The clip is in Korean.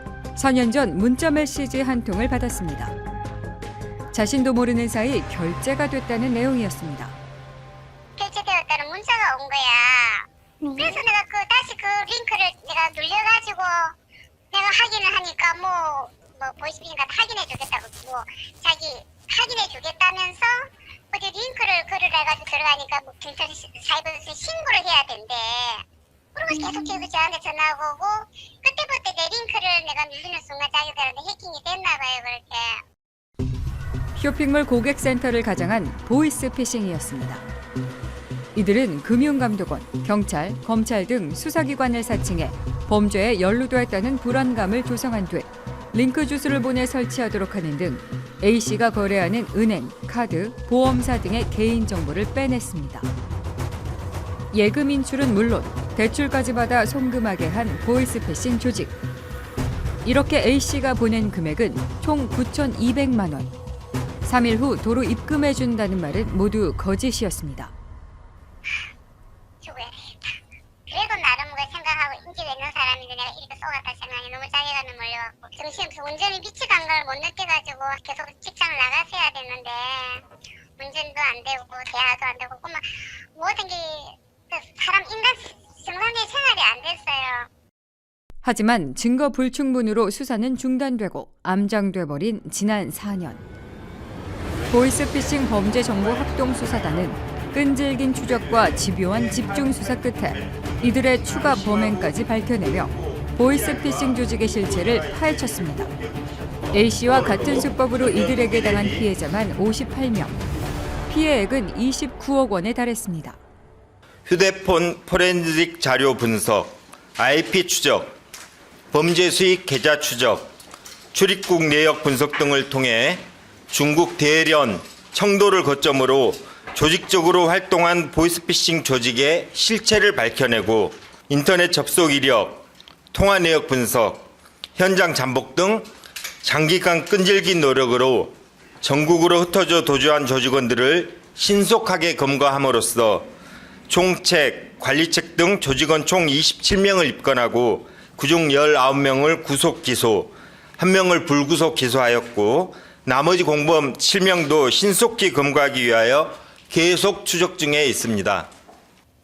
4년 전 문자 메시지 한 통을 받았습니다. 자신도 모르는 사이 결제가 됐다는 내용이었습니다. 결제되었다는 문자가 온 거야. 그래서 내가 그 다시 그 링크를 내가 눌려가지고 내가 확인을 하니까 뭐, 뭐 보시니까 확인해 주겠다고 뭐 자기 확인해 주겠다면서 어디 링크를 글을 해가지고 들어가니까 뭐 경찰 사이버에서 신고를 해야 된대. 그러고 계속 계속 저한테 전화가 오고 그때부터 내 링크를 내가 누르는 순간 자기들한테 해킹이 됐나 봐요 그렇게. 쇼핑몰 고객센터를 가장한 보이스 피싱이었습니다. 이들은 금융감독원, 경찰, 검찰 등 수사기관을 사칭해 범죄에 연루되었다는 불안감을 조성한 뒤 링크 주소를 보내 설치하도록 하는 등 A씨가 거래하는 은행, 카드, 보험사 등의 개인 정보를 빼냈습니다. 예금 인출은 물론 대출까지 받아 송금하게 한 보이스피싱 조직. 이렇게 A씨가 보낸 금액은 총 9,200만 원. 3일 후 도로 입금해 준다는 말은 모두 거짓이었습니다. 그래도 나름 그 생각하고 인기가 있는 사람인데 내가 이렇게 쏘갔다 생각이 너무 자괴감이 몰려갖고 정신없이 운전이 미치단 걸못 느껴가지고 계속 직장을 나가서야 됐는데 운전도 안 되고 대화도 안 되고 그만 모든 게그 사람 인간 정상적인 생활이 안 됐어요. 하지만 증거 불충분으로 수사는 중단되고 암장돼 버린 지난 4년. 보이스피싱 범죄 정보 합동 수사단은 끈질긴 추적과 집요한 집중 수사 끝에 이들의 추가 범행까지 밝혀내며 보이스피싱 조직의 실체를 파헤쳤습니다. A 씨와 같은 수법으로 이들에게 당한 피해자만 58명. 피해액은 29억 원에 달했습니다. 휴대폰 포렌식 자료 분석, IP 추적, 범죄 수익 계좌 추적, 출입국 내역 분석 등을 통해 중국 대련, 청도를 거점으로 조직적으로 활동한 보이스피싱 조직의 실체를 밝혀내고 인터넷 접속 이력, 통화 내역 분석, 현장 잠복 등 장기간 끈질긴 노력으로 전국으로 흩어져 도주한 조직원들을 신속하게 검거함으로써 총책, 관리책 등 조직원 총 27명을 입건하고 그중 19명을 구속 기소, 1명을 불구속 기소하였고 나머지 공범 7명도 신속히 검거하기 위하여 계속 추적 중에 있습니다.